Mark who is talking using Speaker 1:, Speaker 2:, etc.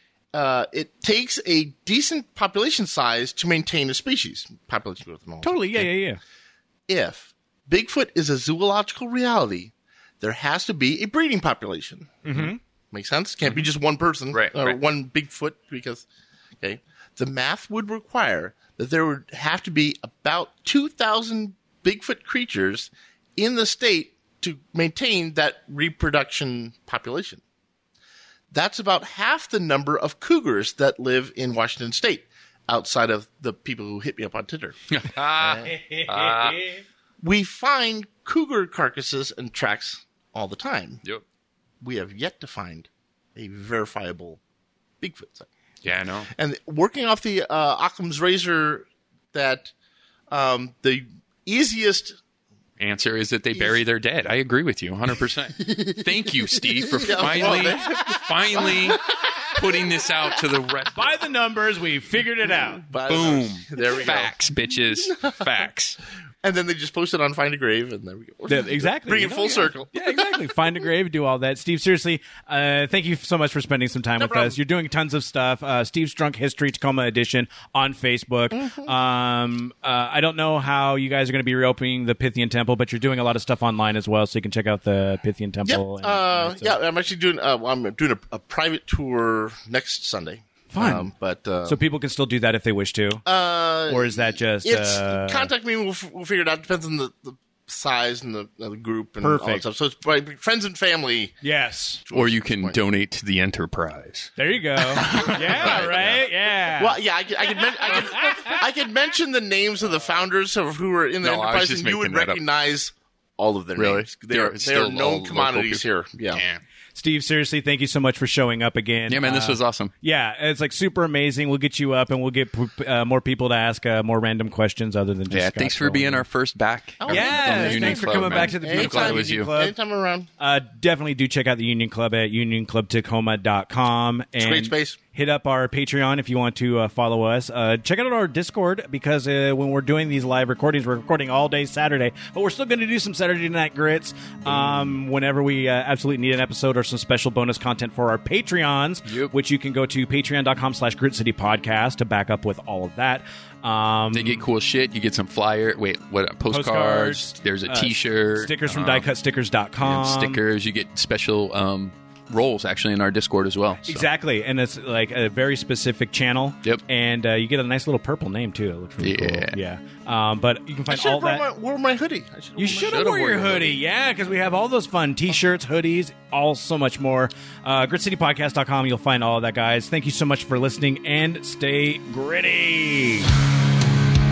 Speaker 1: uh, it takes a decent population size to maintain a species. Population growth and all.
Speaker 2: Totally. Yeah, yeah, yeah.
Speaker 1: If Bigfoot is a zoological reality, there has to be a breeding population. Mm-hmm. Make sense? Can't be just one person
Speaker 3: Mm-hmm. Right,
Speaker 1: or
Speaker 3: right.
Speaker 1: one Bigfoot because, okay, the math would require that there would have to be about 2,000 Bigfoot creatures in the state to maintain that reproduction population. That's about half the number of cougars that live in Washington state outside of the people who hit me up on Tinder
Speaker 3: Ah!
Speaker 1: we find cougar carcasses and tracks all the time.
Speaker 3: Yep.
Speaker 1: We have yet to find a verifiable Bigfoot site.
Speaker 3: Yeah, I know.
Speaker 1: And working off the uh, Occam's razor that um, the easiest
Speaker 3: Answer is that they bury their dead. I agree with you 100%. Thank you, Steve, for
Speaker 1: well,
Speaker 3: finally, finally putting this out to the rest.
Speaker 2: By the numbers, we figured it out.
Speaker 3: Boom.
Speaker 1: There we go.
Speaker 3: Facts, bitches. Facts.
Speaker 1: and then they just post it on Find a Grave, and there we go.
Speaker 2: Yeah, exactly.
Speaker 1: Bring
Speaker 2: You
Speaker 1: it
Speaker 2: know,
Speaker 1: full
Speaker 2: yeah.
Speaker 1: circle.
Speaker 2: Yeah, exactly. Find a grave, do all that. Steve, seriously, uh, thank you so much for spending some time with
Speaker 1: problem.
Speaker 2: us. You're doing tons of stuff. Uh, Steve's Drunk History Tacoma Edition on Facebook.
Speaker 1: Mm-hmm.
Speaker 2: Um, uh, I don't know how you guys are going to be reopening the Pythian Temple, but you're doing a lot of stuff online as well, so you can check out the Pythian
Speaker 1: Yep.
Speaker 2: Temple. and-
Speaker 1: Uh, yeah, I'm actually doing. Uh, well, I'm doing a, a private tour next Sunday.
Speaker 2: Fun.
Speaker 1: but uh,
Speaker 2: so people can still do that if they wish to,
Speaker 1: uh,
Speaker 2: or is that just
Speaker 1: it's
Speaker 2: uh,
Speaker 1: contact me. We'll, f- we'll figure it out. Depends on the, the size and the, of the group and all that
Speaker 2: Perfect.
Speaker 1: stuff. So it's like friends and family.
Speaker 2: Yes.
Speaker 3: Or you can donate to the enterprise.
Speaker 2: There you go. yeah, right? Yeah.
Speaker 1: Well, yeah, I could, I could, men- I could, I could mention the names of the founders of who were in the
Speaker 3: No, I
Speaker 1: enterprise,
Speaker 3: was just
Speaker 1: and you would
Speaker 3: making that up.
Speaker 1: recognize all of their
Speaker 3: Really?
Speaker 1: names. They
Speaker 3: They're
Speaker 1: are, they
Speaker 3: still
Speaker 1: are
Speaker 3: all
Speaker 1: known
Speaker 3: local
Speaker 1: commodities here. Yeah.
Speaker 2: Steve, seriously, thank you so much for showing up again.
Speaker 3: Yeah, man, this
Speaker 2: Uh,
Speaker 3: was awesome.
Speaker 2: Yeah, it's like super amazing. We'll get you up, and we'll get uh, more people to ask uh, more random questions other than just.
Speaker 3: Yeah,
Speaker 2: Scott
Speaker 3: thanks for
Speaker 2: Cohen.
Speaker 3: being our first back.
Speaker 1: Oh,
Speaker 3: our-
Speaker 2: Yes,
Speaker 3: from the Union
Speaker 2: thanks for
Speaker 3: Club,
Speaker 2: coming
Speaker 3: man.
Speaker 2: back to the
Speaker 3: I'm
Speaker 2: Union
Speaker 3: glad
Speaker 2: Club.
Speaker 3: it was you.
Speaker 2: Club.
Speaker 1: Anytime around.
Speaker 2: Uh, definitely do check out the Union Club at unionclubtacoma.com. And
Speaker 1: great space.
Speaker 2: Hit up our Patreon if you want to uh, follow us. Uh, check out our Discord because uh, when we're doing these live recordings, we're recording all day Saturday, but we're still going to do some Saturday night grits um, whenever we uh, absolutely need an episode or some special bonus content for our Patreons, which you can go to patreon.com slash grit city podcast to back up with all of that. Um,
Speaker 3: They get cool shit. You get some flyer. Wait, what? Postcards.
Speaker 2: Postcards,
Speaker 3: There's a
Speaker 2: uh,
Speaker 3: T-shirt.
Speaker 2: stickers from
Speaker 3: um,
Speaker 2: diecutstickers.com.
Speaker 3: and stickers. You get special um, roles actually in our Discord as well. So.
Speaker 2: Exactly, and it's like a very specific channel.
Speaker 3: Yep.
Speaker 2: and uh, you get a nice little purple name too. It looks really
Speaker 3: Yeah.
Speaker 2: cool. Yeah, um, but you can
Speaker 1: I
Speaker 2: find
Speaker 1: should
Speaker 2: all
Speaker 1: have
Speaker 2: that.
Speaker 1: worn my, wore my hoodie. I should've
Speaker 2: you
Speaker 1: worn my-
Speaker 2: should have wore your hoodie, yeah, because we have all those fun T-shirts, hoodies, all so much more. Uh, GritCityPodcast.com. You'll find all of that, guys. Thank you so much for listening, and stay gritty.